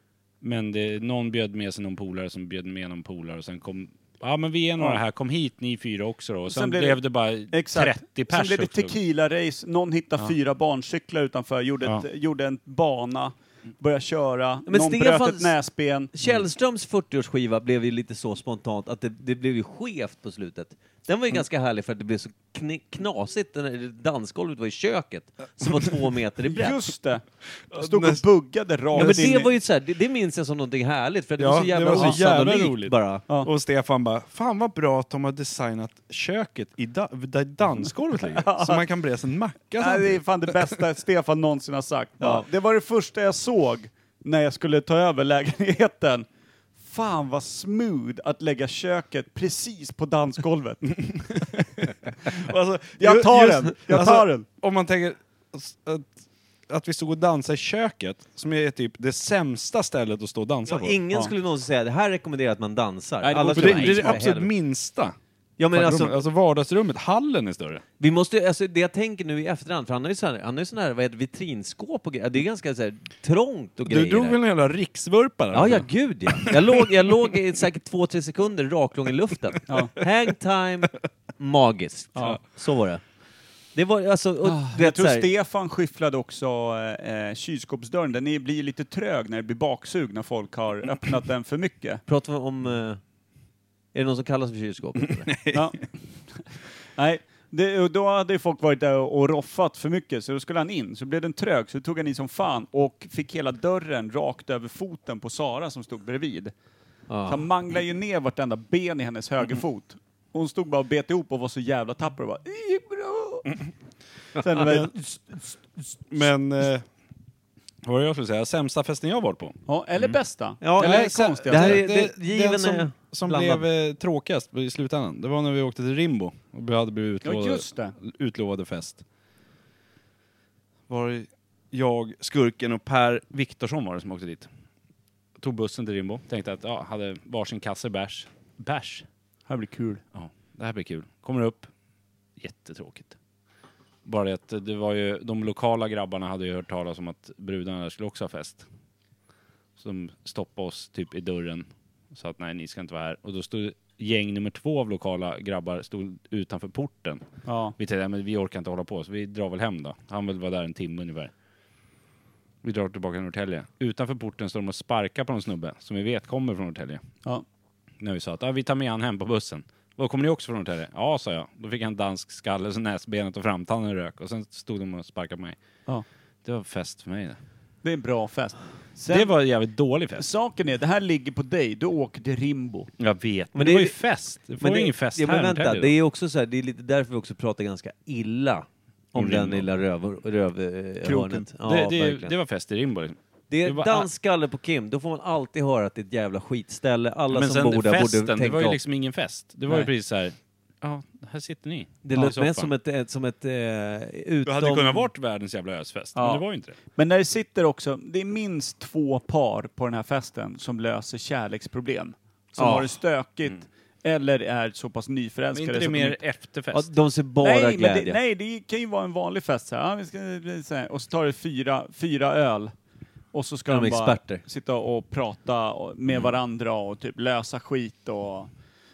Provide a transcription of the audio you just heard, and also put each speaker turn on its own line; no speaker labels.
Men det, någon bjöd med sig någon polare som bjöd med någon polare och sen kom... Ja men vi är några
Ja.
här, kom hit ni fyra också då. Och sen,
Sen blev
blev det, bara 30 pers.
Sen blev det
upp till-
tequila-race, någon hittade fyra barncyklar utanför, gjorde, ett, gjorde en bana, började köra,
Men
någon
Stefan-
bröt ett näsben.
Källströms 40-årsskiva blev ju lite så spontant att det, det blev ju skevt på slutet. Den var
Mm.
ju ganska härlig för att det blev så kn- knasigt. Den där dansgolvet var i köket som var två meter i brett.
Just det! Stod och buggade
ja,
rakt
men
in
det, var ju så här, det, det minns jag som någonting härligt för det
Ja,
var så
det
jävla
var så jävla
osannolikt
roligt.
bara.
Ja.
Och Stefan bara, fan vad bra att de har designat köket i da- där dansgolvet ligger. Så man kan breda en macka
Nej, det är
samtidigt.
fan det bästa Stefan någonsin har sagt.
Ja.
Det var det första jag såg när jag skulle ta över lägenheten. Fan vad smooth att lägga köket precis på dansgolvet.
Alltså,
Jag
ju-
tar den. Jag
alltså,
tar den.
Om man tänker s- att, att vi stod och dansade i köket, som är typ det sämsta stället att stå och dansa
Ja,
på.
ingen
Ja.
skulle någonsin säga det här rekommenderar att man dansar.
Nej, det
Alla
borde-
För
skulle
det,
bara,
det
"Nej,
är det
för
absolut
helvete."
minsta.
Ja, men
alltså,
alltså,
alltså vardagsrummet, hallen är större.
Vi måste, ju- alltså, det jag tänker nu i efterhand, för han har ju sån här, han har ju sån här vad heter, det, vitrinskåp och grejer. Det är ganska så här, trångt och
Du
grejer.
drog
där.
väl en jävla riksvurpa där?
Ja, ja, gud ja. Jag låg, jag låg i säkert två, tre sekunder raklång i luften. Hang time, magiskt. Så var det. Det var alltså... Och,
Ah,
du
Jag
vet,
tror
så här,
Stefan skyfflade också eh, kylskåpsdörren. Den är- blir ju lite trög när det blir baksug när folk har öppnat den för mycket.
pratar vi om... eh, är det någon som kallas för kylskåpet? eller?
Ja. Nej, det, och då hade ju folk varit där och och roffat för mycket, så då skulle han in. Så blev den trög, så tog han in som fan och fick hela dörren rakt över foten på Sara som stod bredvid. Så
ja.
han manglade ju ner vartenda ben i hennes högerfot. Hon stod bara och bet ihop och var så jävla tapper och bara "Det gick bra." Sen var det,
Men... Eh, vad var det jag skulle säga? Sämsta festen jag varit på?
ja, eller bästa.
Ja,
eller
nej,
det
sä-
konstigaste.
alltså. det här är- given är
den som, som
blandad.
blev eh, tråkigast i slutändan, det var när vi åkte till Rimbo och vi hade blivit
Ja,
utlovade,
just det.
utlovade fest. Var jag, Skurken och Per Viktorsson var det som åkte dit. Tog bussen till Rimbo, tänkte att ja, hade varsin kasse bärs. Bärs?
här blir kul.
Ja, det här blir kul. Kommer upp. Jättetråkigt. Bara det att det var ju, de lokala grabbarna hade ju hört talas om att brudarna där skulle också ha fest. Så de stoppade oss typ i dörren. och Sa att nej, ni ska inte vara här. Och då stod gäng nummer två av lokala grabbar stod utanför porten.
Ja.
Vi tänkte, "Nej, men vi orkar inte hålla på, så vi drar väl hem då. Han vill vara där en timme ungefär. Vi drar tillbaka till Norrtälje. Utanför porten står de och sparkar på någon snubbe som vi vet kommer från Norrtälje
Ja.
när vi sa att ah, vi tar med han hem på bussen. Och kommer ni också från Norrtälje? Ja, sa jag. Då fick han dansk skalle så näsbenet och framtannen rök och sen stod de och sparkade på mig.
Ja.
Det var fest för mig det.
Det är en bra fest. Sen,
det var en jävligt dålig fest.
Saken är, det här ligger på dig. Du åker till Rimbo.
Jag vet, men,
Men
det,
det-
var ju fest. Det får ju ingen fest
ja,
här
men
i
vänta,
Norrtälje
det
då.
är också så här, det är lite därför vi också pratar ganska illa om
Om
den
Rimbo.
lilla röv, röv, eh,
Kroken.
hörnet. Ja,
det, det,
verkligen.
det var fest i Rimbo. liksom.
Det
Det
är
var-
dansskalle på Kim, då får man alltid höra att det är ett jävla skitställe. Alla
Men
som
sen
bor där
festen,
borde
det
tänka
var ju
om.
liksom ingen fest. Det var ju
Nej.
precis så här. ja, här sitter ni.
Det
Ja,
lät
i
mest
soffan.
som ett, ett, som ett eh, utom...
Det hade kunnat varit världens jävla ösfest,
Ja.
men det var ju inte det.
Men när det sitter också, det är minst två par på den här festen som löser kärleksproblem. Som
Ja.
har det stökigt eller är så pass
Mm. Men
nyförälskade.
inte det
så att de
mer
inte-
Ja,
efterfest?
de ser bara
nej, men
glädje.
det, nej, det kan ju vara en vanlig fest så här. Ja, vi ska, bli så här. Och så tar det fyra, fyra öl. Och så ska
Ja,
de,
de är
bara
experter. Mm.
sitta och prata och- med varandra och typ lösa skit och...